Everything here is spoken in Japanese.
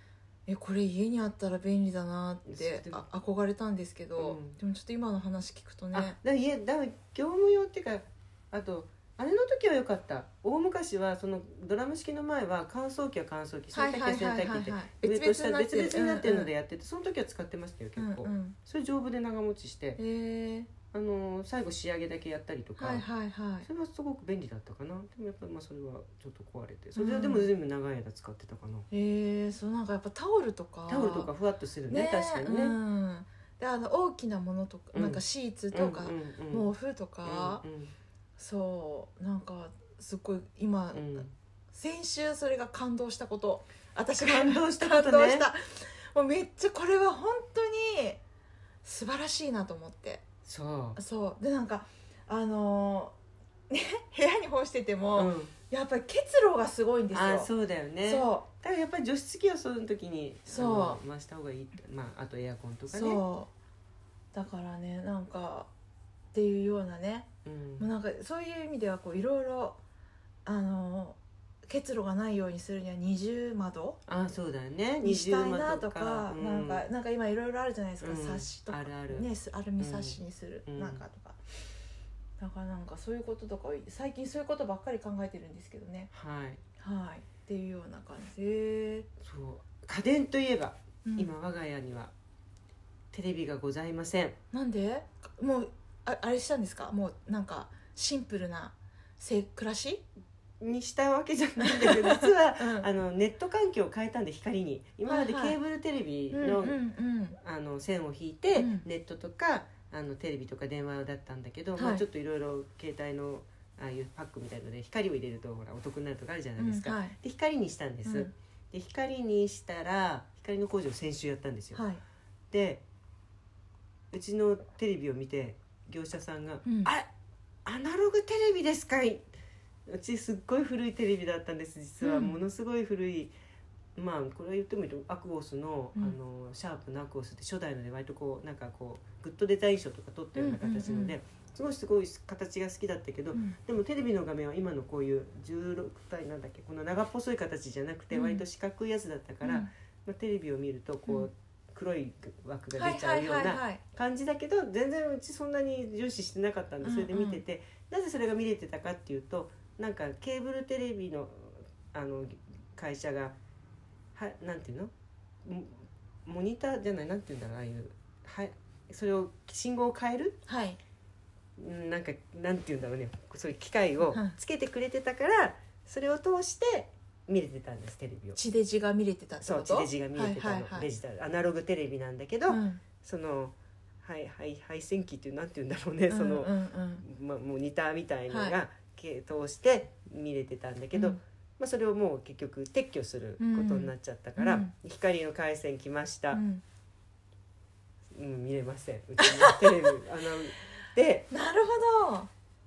えこれ家にあったら便利だなっそうてでもあ憧れたんですけど、うんでもちょっと今の話聞くとあだねから家だから業務用っていうかあとあれの時は良かった大昔はそのドラム式の前は乾燥機は乾燥機洗濯機は洗濯機って上と下別々になってるのでやっててその時は使ってましたよ結構うんうんそれ丈夫で長持ちしてえーあの最後仕上げだけやったりとかはいはいはいそれはすごく便利だったかなでもやっぱりまあそれはちょっと壊れてそれででも全部長い間使ってたかな、えー、そうなんかやっぱタオルとかタオルとかふわっとするねね確かにね、うん、であの大きなものとか、うんなんかシーツとか、うんうんうん毛布とか、うんうんそうなんかすごい今、うん先週それが感動したこと私が感動したことね感動したもうめっちゃこれは本当に素晴らしいなと思ってそうそうでなんかあのー ね部屋に干してても、うんやっぱり結露がすごいんですよあそうだよねそうだからやっぱり除湿機はその時にそうあの回した方がいいってまああとエアコンとかねそうだからねなんかっていうようなねうんもうなんかそういう意味ではこういろいろあの結露がないようにするには二重窓あそうだよねにしたいな窓とかなんかなんか今いろいろあるじゃないですか、うんサッシとかあるあるね、すアルミサッシにする、うんなんかとか。だからなんかそういうこととか最近そういうことばっかり考えてるんですけどねはいはいっていうような感じで、そう家電といえば、うん今我が家にはテレビがございませんなんでもうああれしたんですかもうなんかシンプルなせ暮らし、にしたわけじゃないんだけど実はうんあのネット環境を変えたんで光に今までケはいはいーブルテレビうんの,、うんうんあの線を引いて、うんネットとかあのテレビとか電話だったんだけど、はいまあ、ちょっといろいろ携帯のああいうパックみたいので光を入れるとほらお得になるとかあるじゃないですか、うんはいで光にしたんです、うんで光にしたら光の工事を先週やったんですよ、はいでうちのテレビを見て業者さんがうんあアナログテレビですかいうちすっごい古いテレビだったんです実は、うんものすごい古いまあこれは言ってもいいとアクオスの,、うんあのシャープのアクオスって初代ので割とこうなんかこうグッドデザイン賞とか取ったような形ので、うんうんうんすごいすごい形が好きだったけど、うんでもテレビの画面は今のこういう16体なんだっけこの長っぽそい形じゃなくてうん割と四角いやつだったから、うんまあ、テレビを見るとこう、うん黒い枠がはい出ちゃはういよはういなはい感じだけど全然うちそんなに重視してなかったんでそれで見てて、なぜそれが見れてたかっていうとなんかケーブルテレビのあの会社がはなんていうのモモニターじゃないなんていうんだろうああいうはそれを信号を変えるはいうんなんかなんて言うんだろうねそういう機械をうんつけてくれてたから、それを通して見れてたんですテレビを。地デジが見れてたってそうこと地デジが見れてたの、はいはいはいデジタルアナログテレビなんだけど、うんそのはいはい配線機っていうなんて言うんだろうね、そうのん、うんまあ、モニターみたいのはが、系通して見れてたんだけど、うんまあ、それをもう結局撤去することになっちゃったから、うん光の回線来ましうた、うんん見れませんうちのテレビあのでなるほど